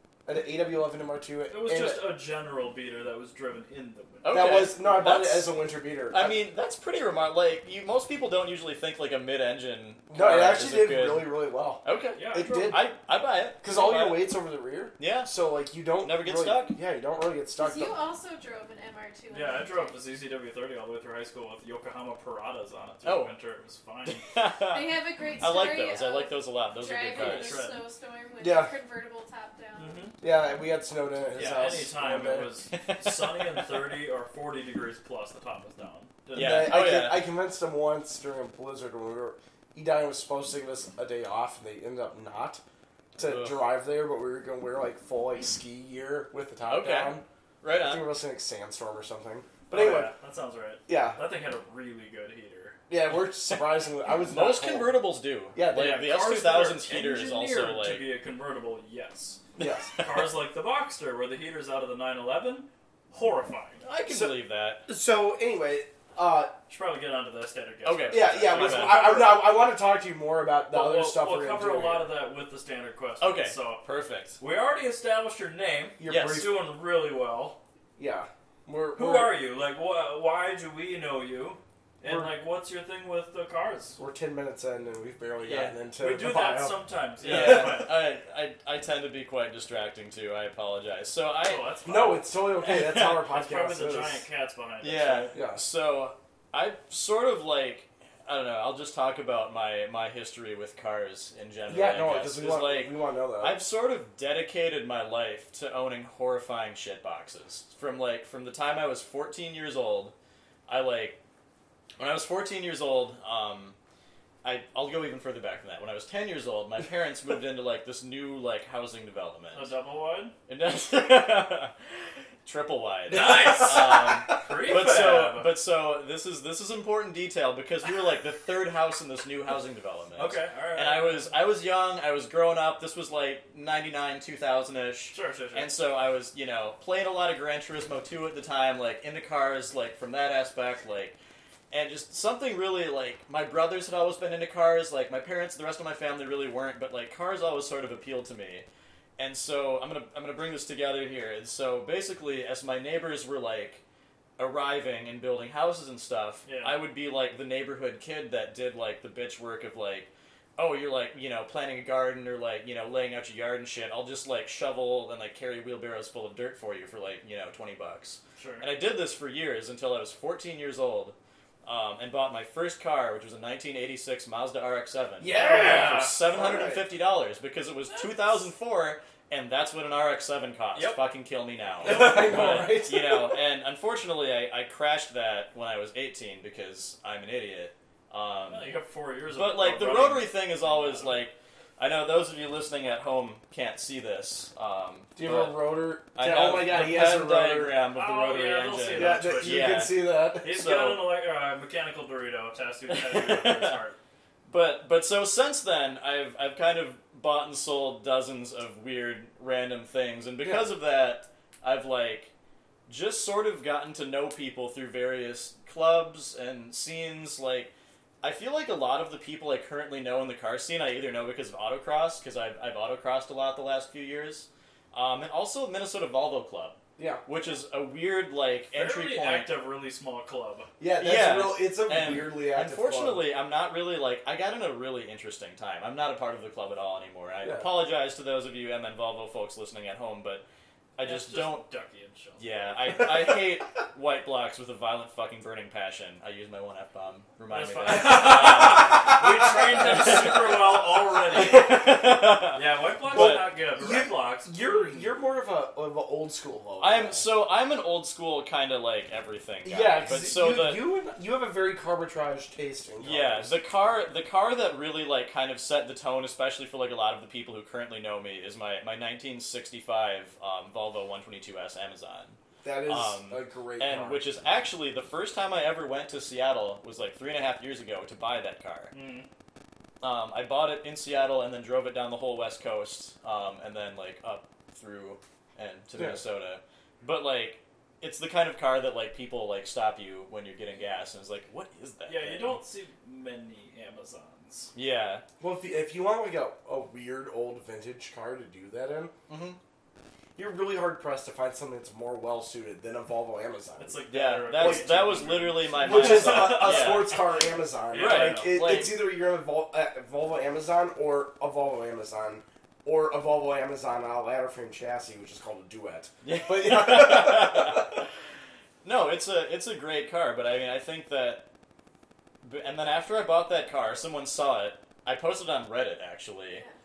an AW11 MR2. It was and just a general beater that was driven in the winter. Oh. that okay. was no. I bought it as That's- a winter beater. I mean, that's pretty remarkable. Like, you, most people don't usually think like a mid-engine. no, car it is actually a did good- really, really well. Okay. Yeah, It sure. did. I I buy it Because all I your buy it. weight's over the rear, Yeah. so like you don't Never get really- stuck. Yeah, you don't really get stuck. You though. also drove an MR2. Yeah, I drove the ZCW30 all the way through high school with Yokohama Paradas on it through Oh. the winter. It was fine. They Ah. I have a great story. like those. I of like those a lot. Those are driving in a good Mm-hmm. cars. Shred. snowstorm with Yeah. a convertible top down. Mhm. Yeah, we had snowed in at his Yeah, house. anytime one it day. was sunny and 30 or 40 degrees plus, the top was down. Didn't Yeah. it? I, I Oh, con- yeah. I convinced them once during a blizzard when we were. Edine was supposed to give us a day off, and they ended up not to Ugh. drive there, but we were going to wear like full like ski gear with the top Okay. down. Right I think on. it was like sandstorm or something. But Oh, anyway, yeah, that sounds right. yeah, That thing had a really good heater. yeah, it worked surprisingly. I was not Most cold. convertibles do. Yeah, like they- the S two cars that are thousands heater is also engineered like to be a convertible. Yes, Yes. cars like the Boxster, where the heater's out of the 911, horrifying. I can So- believe that. So anyway, uh, Should probably get onto the standard gas. Okay. yeah, yeah. My was- bad. I, I, no, I want to talk to you more about the We'll, other we'll, stuff we'll we're cover gonna do a lot of that with the standard question. Okay. So Perfect. we already established your name. You're Yes. You're doing really well. Yeah. We're, Who we're, are you? Like, wh- why do we know you? And We're- like, what's your thing with the cars? We're 10 minutes in and we've barely Yeah. gotten into We the do that bio. sometimes. Yeah. Yeah, I, I I tend to be quite distracting too. I apologize. So I but- oh, that's fine. No, it's totally okay. That's how our That's podcast probably is. the giant cats behind us. Yeah. Yeah. So I sort of like I don't know. I'll just talk about my my history with cars in general. Yeah, I no, guess. because we 'Cause, want like we uh, want to know that. I've sort of dedicated my life to owning horrifying shit boxes from like from the time I was 14 years old. I like when I was 14 years old. Um, I I'll go even further back than that. When I was 10 years old, my parents moved into like this new like housing development. A double wide. And that's triple wide. Nice. Um, Prefab. but so, but so this is this is important detail because we were like the third house in this new housing development. okay, all right. And I was I was young, I was growing up. This was like ninety nine, two thousand ish. sure, sure, sure. And so I was, you know, playing a lot of Gran Turismo 2 at the time, like into cars, like from that aspect, like, and just something really like my brothers had always been into cars, like my parents, the rest of my family really weren't, but like cars always sort of appealed to me. And so I'm gonna I'm gonna bring this together here. And so basically, as my neighbors were like arriving and building houses and stuff, Yeah. I would be like the neighborhood kid that did like the bitch work of like oh, you're like, you know, planting a garden or like, you know, laying out your yard and shit, I'll just like shovel and like carry wheelbarrows full of dirt for you for like, you know, 20 bucks. sure. And I did this for years until I was 14 years old um, and bought my first car, which was a 1986 Mazda RX 7. Yeah! For $750 because it was 2004 and that's what an RX 7 costs. Yep. Fucking kill me now. I know, But, right? you know, and unfortunately, I, I crashed that when I was 18 because I'm an idiot. Um, Well, you have four years. but of like the running. rotary thing is always like, I know those of you listening at home can't see this. Um, Do you but have a rotor? I Yeah, have oh my god, the he has a Venn rotor. diagram of the Oh, rotary yeah, they'll see engine. Yeah, that, you Yeah. can see that. He's so- got an elect- uh, mechanical Dorito attached to his head. to his heart. But but so since then, I've I've kind of bought and sold dozens of weird random things, and because of that, I've like just sort of gotten to know people through various clubs and scenes. Like I feel like a lot of the people I currently know in the car scene, I either know because of autocross because I've I've autocrossed a lot the last few years, um, and also Minnesota Volvo Club, Yeah, which is a weird like entry Fairly point. active, really small club. yeah, that's Yeah. real. It's a And weirdly active. club. Unfortunately, I'm not really like I got in a really interesting time. I'm not a part of the club at all anymore. I Yeah. apologize to those of you MN Volvo folks listening at home, but I It's just, don't. Ducky and Shell. Yeah, I, I hate white blocks with a violent fucking burning passion. I use my one f bomb. Remind That's me. fine. we trained That. them super well already. Um, Yeah, white blocks But- are not good. But You- red blocks. you're you're more of a of an old school voter. I'm so I'm an old school kind of like everything guy. yeah, but 'cause so you, the you and- you have a very carbitrage taste in cars. Yeah, the car the car that really like kind of set the tone, especially for like a lot of the people who currently know me, is my my 1965 um, Volvo 122s Amazon. That is Um, a great and car. which is actually the first time I ever went to Seattle was like three and a half years ago to buy that car. Mm. Um, I bought it in Seattle and then drove it down the whole West Coast um, and then like up through and to Yeah. Minnesota. But like, it's the kind of car that like people like stop you when you're getting gas and it's like, what is that? Yeah, you thing?" don't see many Amazons. Yeah. well, if you, if you want like a, a weird old vintage car to do that in, Mm-hmm. you're really hard pressed to find something that's more well suited than a Volvo Amazon. It's like Yeah. that. That's that was literally my which is a, mindset. a Yeah. sports car Amazon, Yeah, right? I Like, know. it, Like- it's either you're a Vol- uh, Volvo Amazon or a Volvo Amazon, or a Volvo Amazon on a ladder frame chassis, which is called a duet. Yeah. But yeah. no, it's a it's a great car, but I mean, I think that. b- And then after I bought that car, someone saw it. I posted it on Reddit actually,